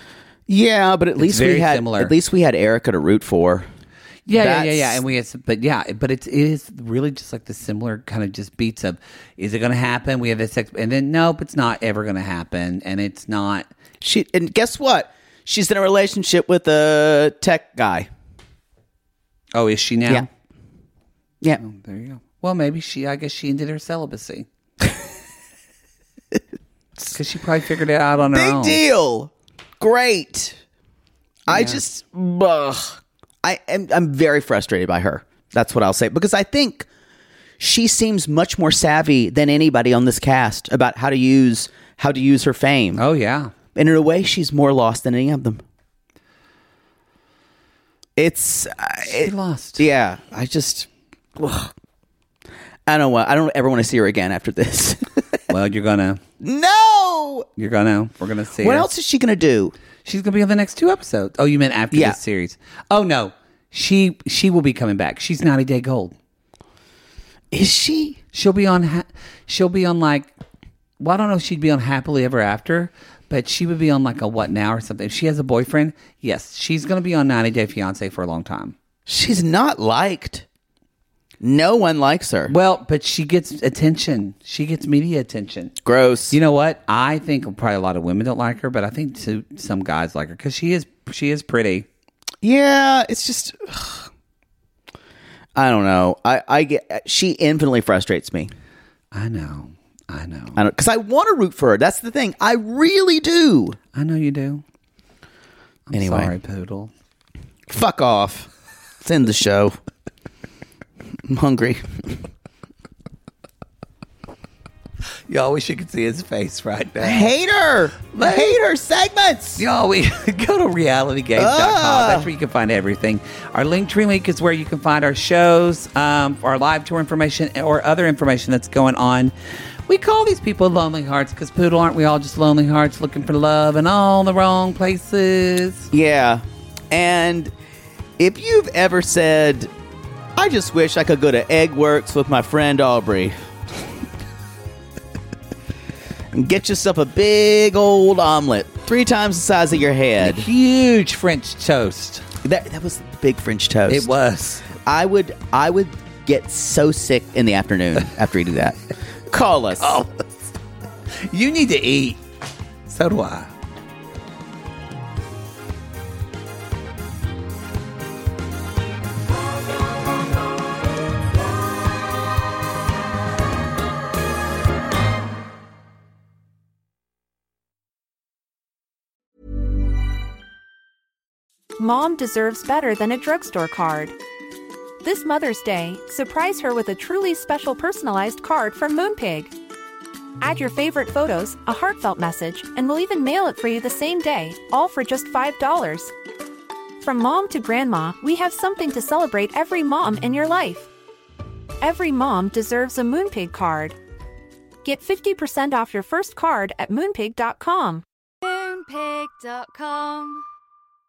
yeah, but at least we very had similar. at least we had Erica to root for. Yeah, yeah, yeah, yeah. That's- And we, had some, but yeah, but it's, it is really just like the similar kind of just beats of, is it going to happen? We have this, ex- and then nope, it's not ever going to happen, and it's not. She and guess what? She's in a relationship with a tech guy. Oh, is she now? Oh, Yeah. Yeah. There you go. Well, maybe she. I guess she ended her celibacy because she probably figured it out on her Big own. deal. Great. I just ugh. I am I'm very frustrated by her. That's what I'll say because I think she seems much more savvy than anybody on this cast about how to use how to use her fame. Oh yeah. And in a way, she's more lost than any of them. It's I- She lost. yeah. I just ugh. I don't want. I don't ever want to see her again after this. Well, you're gonna, no. you're gonna, we're gonna see. What her. else is she gonna do? She's gonna be on the next two episodes. Oh, you meant after Yeah. this series? Oh no, she she will be coming back. She's ninety day gold. Is she? She'll be on. Ha- she'll be on like. Well, I don't know if she'd be on happily ever after, but she would be on like a what now or something. If she has a boyfriend, yes, she's gonna be on ninety day fiance for a long time. She's not liked. No one likes her. Well, but she gets attention. She gets media attention. Gross. You know what? I think probably a lot of women don't like her, but I think too, some guys like her because she is she is pretty. Yeah, it's just ugh. I don't know. I I get she infinitely frustrates me. I know, I know, I don't cuz I want to root for her. That's the thing. I really do. I know you do. I'm Anyway. sorry, poodle. Fuck off. It's end the show. I'm hungry. Y'all wish you could see his face right now. Hater. Hater segments. Y'all, we go to realitygames.com. That's where you can find everything. Our Linktree link is where you can find our shows, um, our live tour information, or other information that's going on. We call these people lonely hearts because, Poodle, aren't we all just lonely hearts looking for love in all the wrong places? Yeah. And if you've ever said I just wish I could go to Eggworks with my friend Aubrey. and get yourself a big old omelet, three times the size of your head. Huge French toast. That, that was big French toast. It was. I would I would get so sick in the afternoon after eating that. Oh, Call us. You need to eat. So do I. Mom deserves better than a drugstore card. This Mother's Day, surprise her with a truly special personalized card from Moonpig. Add your favorite photos, a heartfelt message, and we'll even mail it for you the same day, all for just $5. From mom to grandma, we have something to celebrate every mom in your life. Every mom deserves a Moonpig card. Get 50% off your first card at moonpig.com. Moonpig.com.